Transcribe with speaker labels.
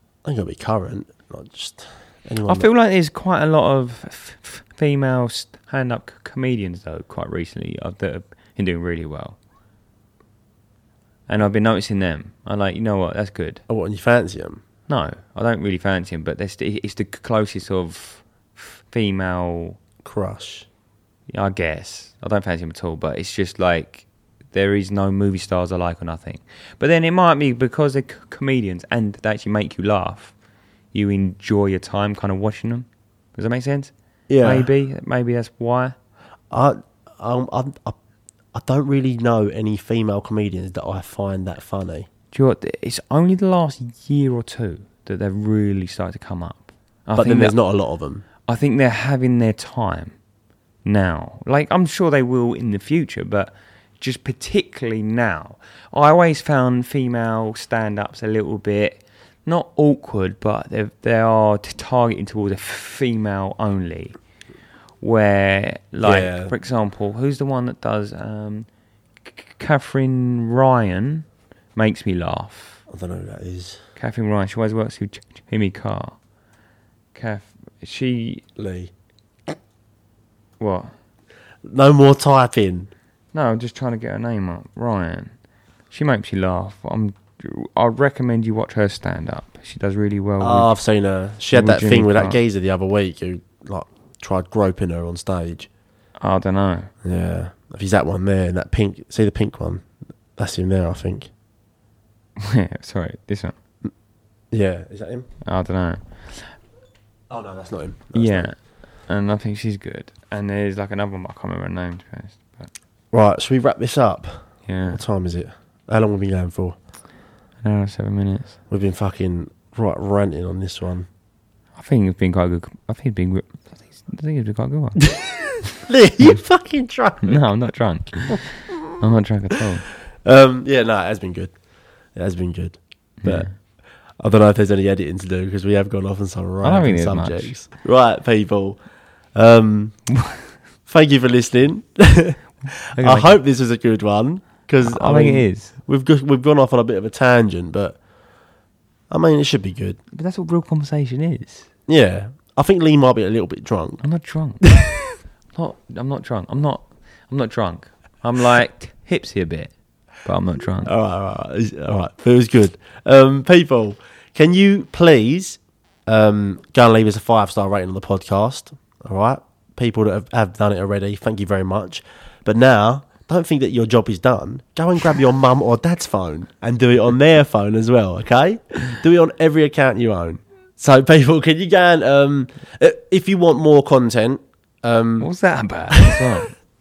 Speaker 1: I think it'll be current, not just anyone.
Speaker 2: I
Speaker 1: that-
Speaker 2: feel like there's quite a lot of f- f- female stand-up c- comedians though, quite recently, uh, that have been doing really well. And I've been noticing them. I'm like, you know what? That's good.
Speaker 1: oh, what, and you fancy them?
Speaker 2: No, I don't really fancy him, but that's the, it's the closest of f- female,
Speaker 1: Crush.
Speaker 2: I guess. I don't fancy him at all, but it's just like there is no movie stars I like or nothing. But then it might be because they're c- comedians and they actually make you laugh, you enjoy your time kind of watching them. Does that make sense?
Speaker 1: Yeah.
Speaker 2: Maybe. Maybe that's why.
Speaker 1: I, um, I, I, I don't really know any female comedians that I find that funny.
Speaker 2: Do you know what? It's only the last year or two that they've really started to come up. I
Speaker 1: But
Speaker 2: think
Speaker 1: then there's
Speaker 2: that-
Speaker 1: not a lot of them.
Speaker 2: I think they're having their time now. Like I'm sure they will in the future, but just particularly now. I always found female stand-ups a little bit not awkward, but they they are t- targeted towards a female only. Where, like,
Speaker 1: Yeah.
Speaker 2: for example, who's the one that does um, C- C- Catherine Ryan makes me laugh.
Speaker 1: I don't know who that is.
Speaker 2: Catherine Ryan, she always works with J- Jimmy Carr. Kath, she
Speaker 1: Lee.
Speaker 2: what?
Speaker 1: No more typing.
Speaker 2: No, I'm just trying to get her name up. Ryan. She makes you laugh. I'm. I recommend you watch her stand up. She does really well.
Speaker 1: Oh,
Speaker 2: with-
Speaker 1: I've seen her. She had
Speaker 2: with
Speaker 1: that
Speaker 2: Jimmy
Speaker 1: thing with that
Speaker 2: Carr.
Speaker 1: geezer the other week who like tried groping her on stage.
Speaker 2: I don't know.
Speaker 1: Yeah, if he's that one there, and that pink, see the pink one, that's him there, I think.
Speaker 2: Sorry, this one.
Speaker 1: Yeah, is that him?
Speaker 2: I don't know.
Speaker 1: Oh no, that's not him.
Speaker 2: yeah, and I think she's good. And there's like another one, but I can't remember her name. To be honest, but
Speaker 1: Right, should we wrap this up?
Speaker 2: yeah,
Speaker 1: What time is it? How long have we been going for?
Speaker 2: an hour and seven minutes.
Speaker 1: We've been fucking right ranting on this one.
Speaker 2: I think it's been quite good. I think it's been. gr- I think it's, I think it's been quite a good one.
Speaker 1: Lee, you fucking drunk.
Speaker 2: no, I'm not drunk. I'm not drunk at all.
Speaker 1: Um, yeah, no, it has been good. It has been good, but.
Speaker 2: Yeah.
Speaker 1: I don't know if there's any editing to do because we have gone off on
Speaker 2: I
Speaker 1: some
Speaker 2: don't
Speaker 1: random
Speaker 2: think there's much.
Speaker 1: subjects. Right, people. Um, thank you for listening.
Speaker 2: Okay,
Speaker 1: I
Speaker 2: like-
Speaker 1: hope this was a good one because
Speaker 2: I think it is.
Speaker 1: We've go- we've gone off on a bit of a tangent, but I mean it should be good.
Speaker 2: But that's what real conversation is.
Speaker 1: Yeah, I think Lee might be a little bit drunk.
Speaker 2: I'm not drunk. I'm not. I'm not drunk. I'm not. I'm not drunk. I'm like tipsy a bit, but I'm not drunk.
Speaker 1: All right, all right, is- all right. Feels good. Um, people, can you please um, go and leave us a five star rating on the podcast? All right, people that have, have done it already, thank you very much. But now, don't think that your job is done. Go and grab your mum or dad's phone and do it on their phone as well. Okay, do it on every account you own. So, people, can you go and um, i- if you want more content, um,
Speaker 2: What's that about? What's wrong?